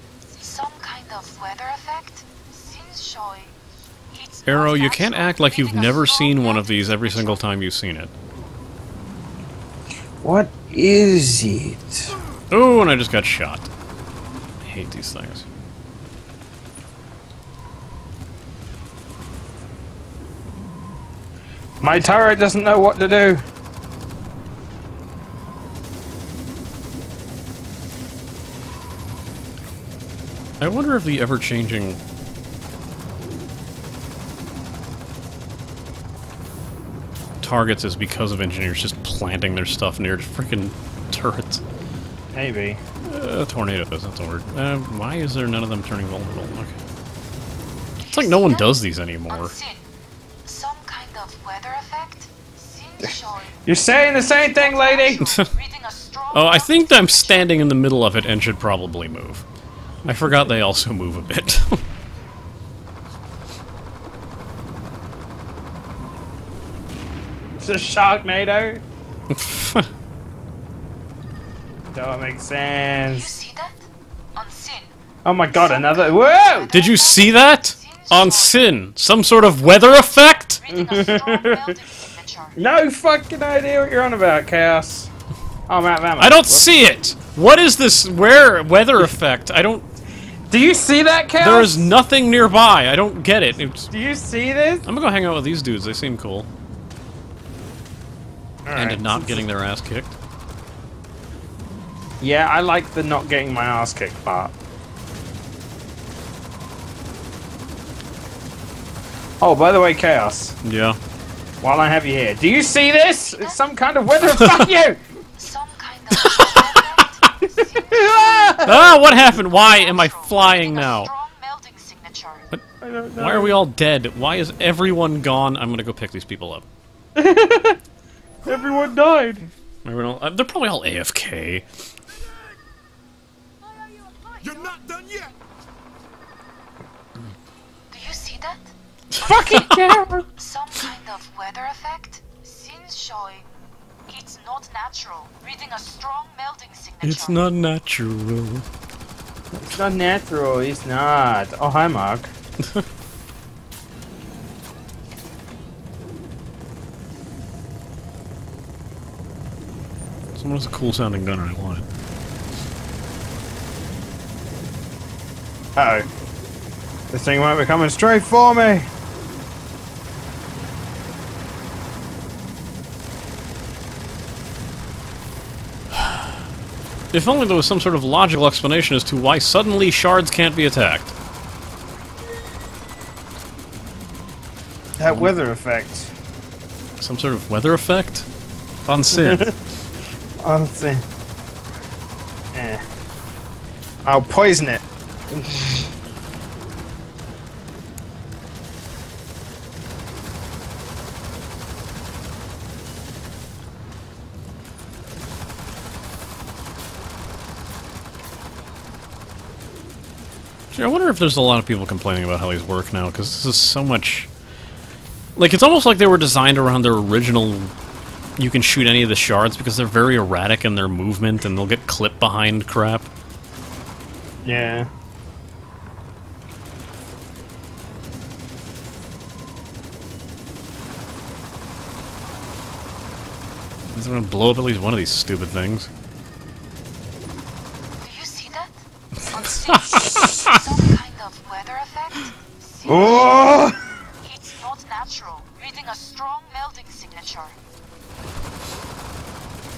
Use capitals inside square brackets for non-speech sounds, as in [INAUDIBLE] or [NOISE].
Some kind of weather effect seems showing. It's Arrow, you can't act like you've never seen one of these every single time you've seen it. What is it? Oh, and I just got shot. I hate these things. My turret doesn't know what to do. I wonder if the ever-changing targets is because of engineers just planting their stuff near [LAUGHS] freaking turrets. Maybe. Uh, tornadoes, that's a word. Uh, why is there none of them turning vulnerable? Okay. It's like no one does these anymore. Some kind of weather effect. You're saying the same thing, lady. Reading a strong Oh, I think I'm standing in the middle of it and should probably move. I forgot they also move a bit. [LAUGHS] It's a Sharknado. [LAUGHS] Don't make sense. see that? Unseen. Oh my god, another. Whoa! Did you see that? On Sin, some sort of weather effect? Reading a strong [LAUGHS] melding signature. No fucking idea what you're on about, Chaos. Oh, I'm out of ammo. I don't Whoops. see it. What is this where weather effect? I don't. Do you see that, Chaos? There is nothing nearby. I don't get it. It's, Do you see this? I'm gonna go hang out with these dudes. They seem cool. And Alright. not getting their ass kicked. Yeah, I like the not getting my ass kicked part. Oh, by the way, Chaos, Yeah. while I have you here, do you see this? It's some kind of weather. [LAUGHS] Fuck you! Ah, what happened? Why am I flying now? strong melding signature. I don't know. Why are we all dead? Why is everyone gone? I'm gonna go pick these people up. [LAUGHS] Everyone died. Everyone all- uh, they're probably all AFK. You're not done yet. Do you see that? Fucking [LAUGHS] camera. Some kind of weather effect seems showing. It's not natural. Reading a strong melding signature. It's not natural. It's not natural. It's not. Oh, hi, Mark. [LAUGHS] Someone has a cool sounding gun and I want it. Uh oh. This thing might be coming straight for me. If only there was some sort of logical explanation as to why suddenly shards can't be attacked. That weather effect. Some sort of weather effect? On Sin. Honestly. Eh. I'll poison it. [LAUGHS] I wonder if there's a lot of people complaining about how these work now, because this is so much... Like, it's almost like they were designed around their original... You can shoot any of the shards, because they're very erratic in their movement, and they'll get clipped behind crap. Yeah. I'm gonna blow up at least one of these stupid things. Do you see that? [LAUGHS] weather effect. [GASPS] Oh! It's not natural. Reading a strong melding signature.